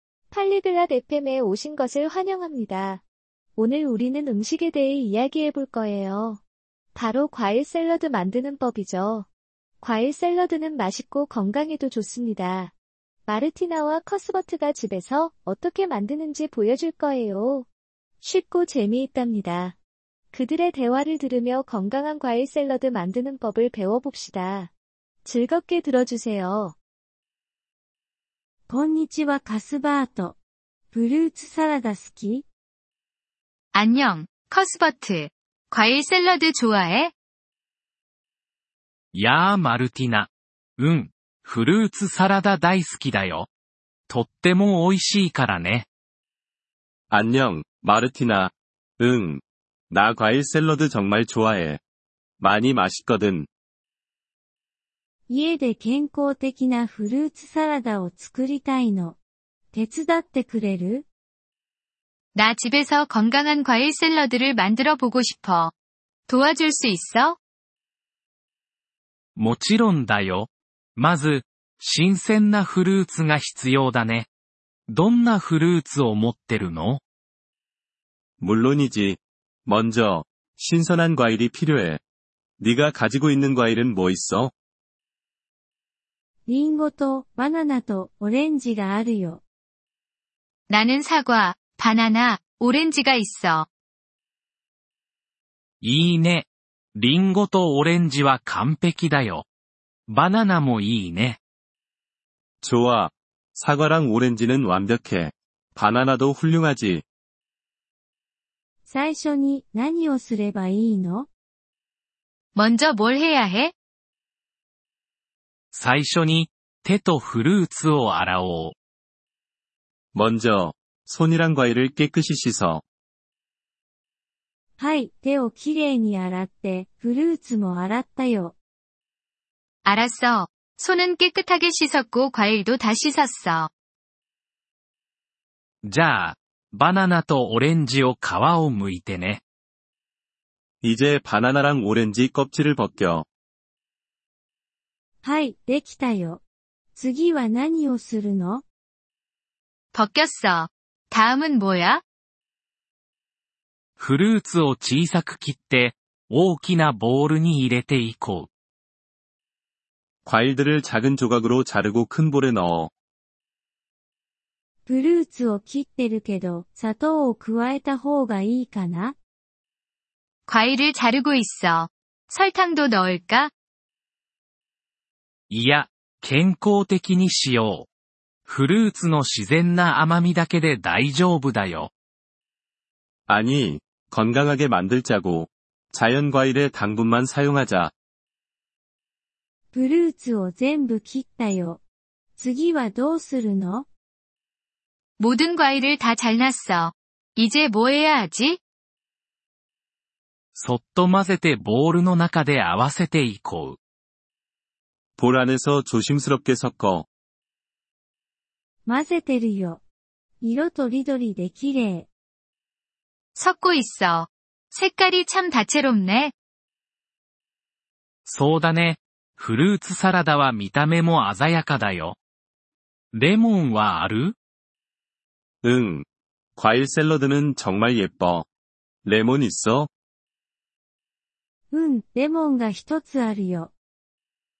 팔리글랏 FM에 오신 것을 환영합니다. 오늘 우리는 음식에 대해 이야기해 볼 거예요. 바로 과일 샐러드 만드는 법이죠. 과일 샐러드는 맛있고 건강에도 좋습니다. 마르티나와 커스버트가 집에서 어떻게 만드는지 보여줄 거예요. 쉽고 재미있답니다. 그들의 대화를 들으며 건강한 과일 샐러드 만드는 법을 배워봅시다. 즐겁게 들어주세요. こんにちはカスバート。フルーツサラダ好き안녕 커스버트. 과일 샐러드 좋아해? 야 마르티나. 응. フルーツサラダ大好きだよ。とっても美味しいからね。안 녕、 マルティナ。 응。 나과일샐러드정말좋아해。 많이맛있거든。 家で健康的なフルーツサラダを作りたいの。手伝ってくれる？나집에서건강한과일샐러드를만들어보고싶 어。 도와줄 수 있 어? もちろんだよ。まず、新鮮なフルーツが必要だね。どんなフルーツを持ってるの？물론이 지。 먼 저、 新鮮한과일이 필요 해. 네가 가지고 있는 과일은 뭐 있 어? リンゴとバナナとオレンジがあるよ。 나는 사과, 바나나, 오렌지가 있어. いいね。リンゴとオレンジは完璧だよ。バナナもいいね。 좋아. 사과랑 오렌지는 완벽해. 바나나도 훌륭하지. 最初に何をすればいいの 먼저 뭘 해야 해? 最初に手とフルーツを洗おう。 먼저 손이랑 과일을 깨끗이 씻어. はい、手をきれいに洗って、フルーツも洗ったよ。 알았어. 손은 깨끗하게 씻었고 과일도 다 씻었어. じゃあ、バナナとオレンジを皮を剥いてね。 이제 바나나랑 오렌지 껍질을 벗겨. はい、できたよ。次は何をするの？벗겼어다음은뭐 야? フルーツを小さく切って、大きなボールに入れていこう。과일들을 작은 조각으로 자르고 큰 볼에 넣 어. フルーツを切ってるけど、砂糖を加えた方がいいかな？과일을자르고있 어。 설탕도넣을 까? いや、健康的にしよう。フルーツの自然な甘みだけで大丈夫だよ。아 니, 건강하게 만들자 고. 자연 과일의 당분만 사용하 자. フルーツを全部切ったよ。次はどうするの?모든 과일을 다 잘랐 어. 이제 뭐 해야 하 지? そっと混ぜてボールの中で合わせていこう。 볼 안에서 조심스럽게 섞 어. 混ぜてるよ。色とりどりで綺麗。섞고 있 어. 색깔이 참 다채롭 네. そうだね。フルーツサラダは見た目も鮮やかだよ。レモンはあるうん.과일 샐러드는 정말 예 뻐. レモン있 어? うん、レモンが一つあるよ。